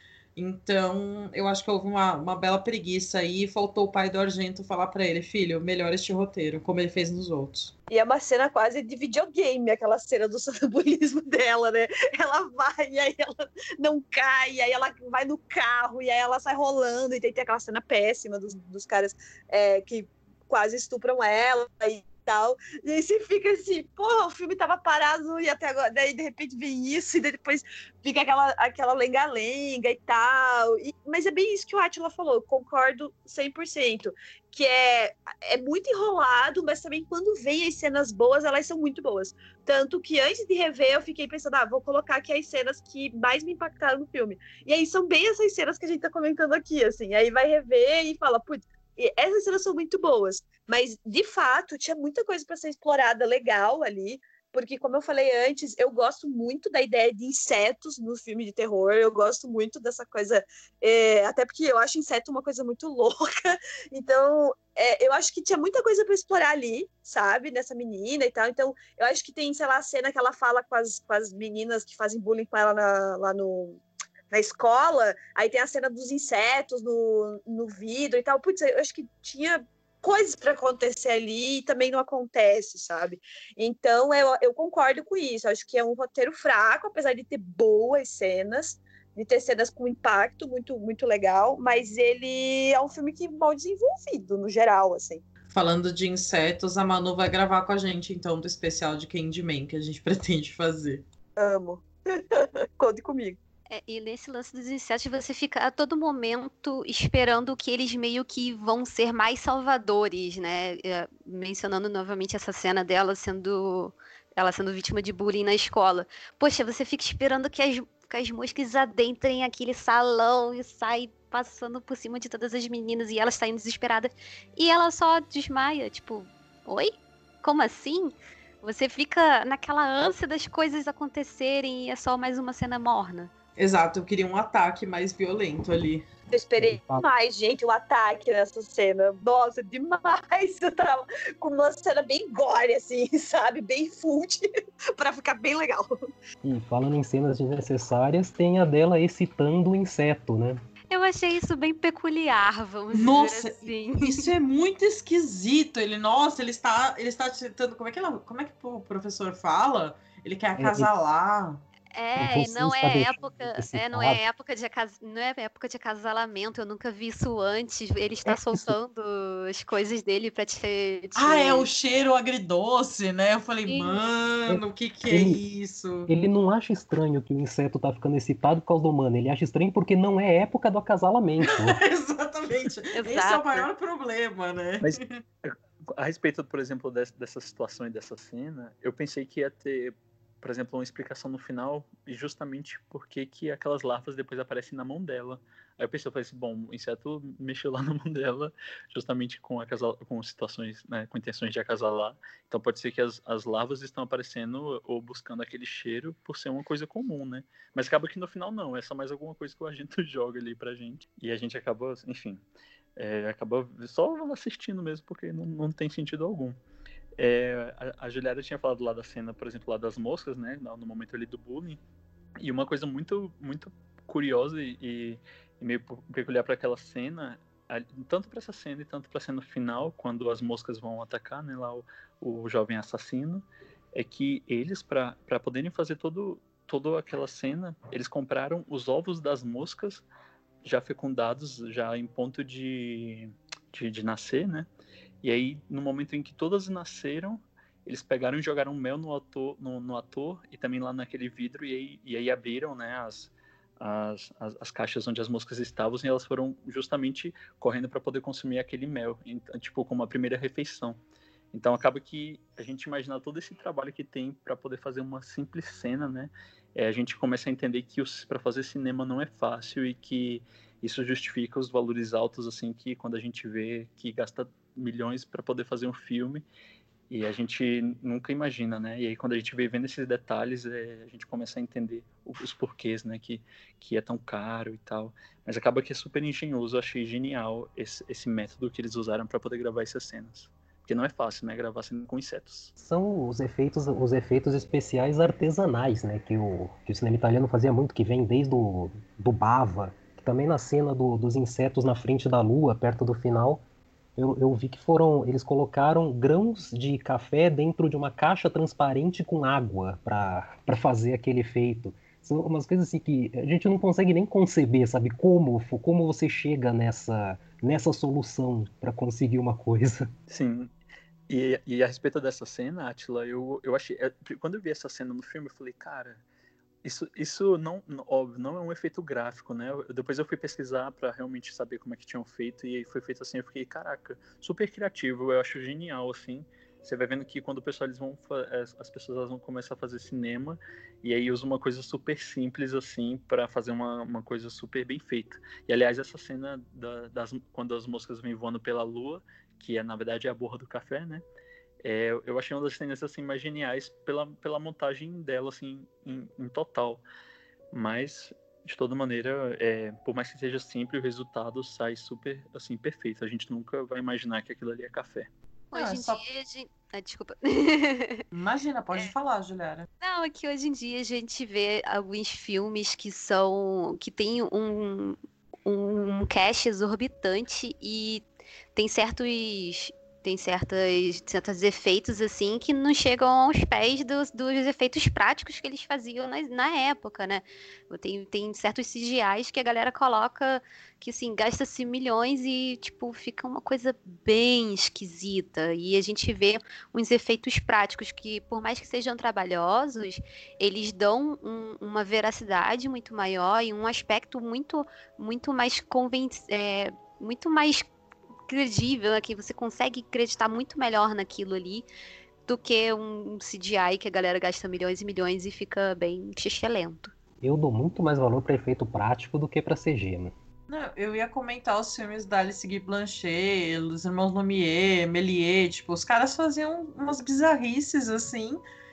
Então, eu acho que houve uma, uma bela preguiça aí e faltou o pai do Argento falar para ele, filho, melhor este roteiro, como ele fez nos outros. E é uma cena quase de videogame, aquela cena do sonambulismo dela, né? Ela vai e aí ela não cai, e aí ela vai no carro, e aí ela sai rolando, e tem, tem aquela cena péssima dos, dos caras é, que quase estupram ela, e tal. E aí você fica assim, porra, o filme tava parado e até agora. Daí de repente vem isso, e depois fica aquela, aquela lenga-lenga e tal. E, mas é bem isso que o Atila falou, concordo 100%. Que é, é muito enrolado, mas também quando vem as cenas boas, elas são muito boas. Tanto que antes de rever, eu fiquei pensando, ah, vou colocar aqui as cenas que mais me impactaram no filme. E aí são bem essas cenas que a gente tá comentando aqui, assim. Aí vai rever e fala, putz, essas cenas são muito boas, mas de fato tinha muita coisa para ser explorada legal ali, porque como eu falei antes, eu gosto muito da ideia de insetos no filme de terror, eu gosto muito dessa coisa, é, até porque eu acho inseto uma coisa muito louca, então é, eu acho que tinha muita coisa para explorar ali, sabe, nessa menina e tal, então eu acho que tem, sei lá, a cena que ela fala com as, com as meninas que fazem bullying com ela na, lá no, na escola, aí tem a cena dos insetos no, no vidro e tal. Putz, eu acho que tinha coisas para acontecer ali e também não acontece, sabe? Então eu, eu concordo com isso. Acho que é um roteiro fraco, apesar de ter boas cenas, de ter cenas com impacto muito, muito legal, mas ele é um filme que mal desenvolvido no geral, assim. Falando de insetos, a Manu vai gravar com a gente, então, do especial de Candyman que a gente pretende fazer. Amo. Conte comigo. É, e nesse lance dos insetos, você fica a todo momento esperando que eles meio que vão ser mais salvadores, né? É, mencionando novamente essa cena dela sendo ela sendo vítima de bullying na escola. Poxa, você fica esperando que as, que as moscas adentrem aquele salão e saem passando por cima de todas as meninas e elas saindo desesperadas. E ela só desmaia, tipo, oi? Como assim? Você fica naquela ânsia das coisas acontecerem e é só mais uma cena morna. Exato, eu queria um ataque mais violento ali. Eu esperei demais, gente, o ataque nessa cena. Nossa, demais. Eu tava com uma cena bem gore, assim, sabe? Bem food, pra ficar bem legal. E falando em cenas desnecessárias, tem a dela excitando o inseto, né? Eu achei isso bem peculiar, vamos Nossa, dizer assim. Isso é muito esquisito. Ele, nossa, ele está, ele está tentando. Como é que ela, como é que o professor fala? Ele quer acasalar. É, e Você não é época, é, não é época de acas... não é época de acasalamento, eu nunca vi isso antes. Ele está É soltando as coisas dele pra te, te... Ah, é o cheiro agridoce, né? Eu falei, Sim. mano, o que que é Ele- isso? Ele não acha estranho que o inseto tá ficando excitado por causa do humano. Ele acha estranho porque não é época do acasalamento. Exatamente. Esse é o Exato. maior problema, né? Mas a respeito, por exemplo, dessa, dessa situação e dessa cena, eu pensei que ia ter, por exemplo, uma explicação no final, justamente porque que aquelas larvas depois aparecem na mão dela. Aí eu pensei, eu falei assim, bom, o inseto mexeu lá na mão dela, justamente com, acasal, com situações, né, com intenções de acasalar. Então pode ser que as, as larvas estão aparecendo ou buscando aquele cheiro por ser uma coisa comum, né? Mas acaba que no final não, é só mais alguma coisa que o agente joga ali pra gente. E a gente acaba, enfim, é, acaba só assistindo mesmo, porque não, não tem sentido algum. É, a, a Juliana tinha falado lá da cena, por exemplo, lá das moscas, né? No momento ali do bullying. E uma coisa muito, muito curiosa e, e- meio pe- peculiar para aquela cena, tanto para essa cena e tanto para a cena final, quando as moscas vão atacar, né? Lá o, o jovem assassino, é que eles, para poderem fazer todo, toda aquela cena, eles compraram os ovos das moscas já fecundados, já em ponto de, de, de nascer, né? E aí, no momento em que todas nasceram, eles pegaram e jogaram mel no ator, no, no ator e também lá naquele vidro, e aí, e aí abriram né, as, as, as, as caixas onde as moscas estavam e elas foram justamente correndo para poder consumir aquele mel, tipo, como a primeira refeição. Então acaba que a gente imagina todo esse trabalho que tem para poder fazer uma simples cena, né? É, a gente começa a entender que para fazer cinema não é fácil e que isso justifica os valores altos, assim, que quando a gente vê que gasta milhões para poder fazer um filme e a gente nunca imagina, né? E aí quando a gente vê vendo esses detalhes, é, a gente começa a entender os porquês, né? Que, que é tão caro e tal. Mas acaba que é super engenhoso, eu achei genial esse, esse método que eles usaram para poder gravar essas cenas. Porque não é fácil, né? Gravar cena com insetos. São os efeitos, os efeitos especiais artesanais, né? Que o, que o cinema italiano fazia muito, que vem desde o do Bava, que também na cena do- dos insetos na frente da lua, perto do final, eu, eu vi que foram. Eles colocaram grãos de café dentro de uma caixa transparente com água para fazer aquele efeito. São umas coisas assim que a gente não consegue nem conceber, sabe? Como, como você chega nessa, nessa solução para conseguir uma coisa. Sim. E, e a respeito dessa cena, Atila, eu, eu achei. é, Quando eu vi essa cena no filme, eu falei, cara, isso, isso não, óbvio, não é um efeito gráfico, né? Depois eu fui pesquisar pra realmente saber como é que tinham feito, e foi feito assim, eu fiquei, caraca, super criativo, eu acho genial, assim. Você vai vendo que quando o pessoal eles vão fa- as as pessoas vão começar a fazer cinema e aí usa uma coisa super simples assim pra fazer uma, uma coisa super bem feita. E aliás essa cena da- das quando as moscas vêm voando pela lua, que é na verdade é a borra do café, né? É, eu achei uma das cenas assim mais geniais pela, pela montagem dela assim em, em total. Mas de toda maneira, é, por mais que seja simples, o resultado sai super assim perfeito. A gente nunca vai imaginar que aquilo ali é café. Ah, Hoje em só- dia, a gente... ah, desculpa. Imagina, pode É. falar, Juliana. Não, é que hoje em dia a gente vê alguns filmes que são. que tem um, um cast exorbitante e tem certos. Tem certas, certos efeitos assim que não chegam aos pés dos, dos efeitos práticos que eles faziam na, na época, né? Tem, tem certos CGIs que a galera coloca que assim, gasta-se milhões e tipo, fica uma coisa bem esquisita. E a gente vê uns efeitos práticos que, por mais que sejam trabalhosos, eles dão um- uma veracidade muito maior e um aspecto muito, muito mais conven é, muito mais credível, né, que você consegue acreditar muito melhor naquilo ali. do que um CGI que a galera gasta milhões e milhões e fica bem xixelento. Eu dou muito mais valor para efeito prático do que para CG, né? Não, eu ia comentar os filmes da Alice Guy Blanchet, os irmãos Lumière, Méliès, tipo, os caras faziam umas bizarrices assim,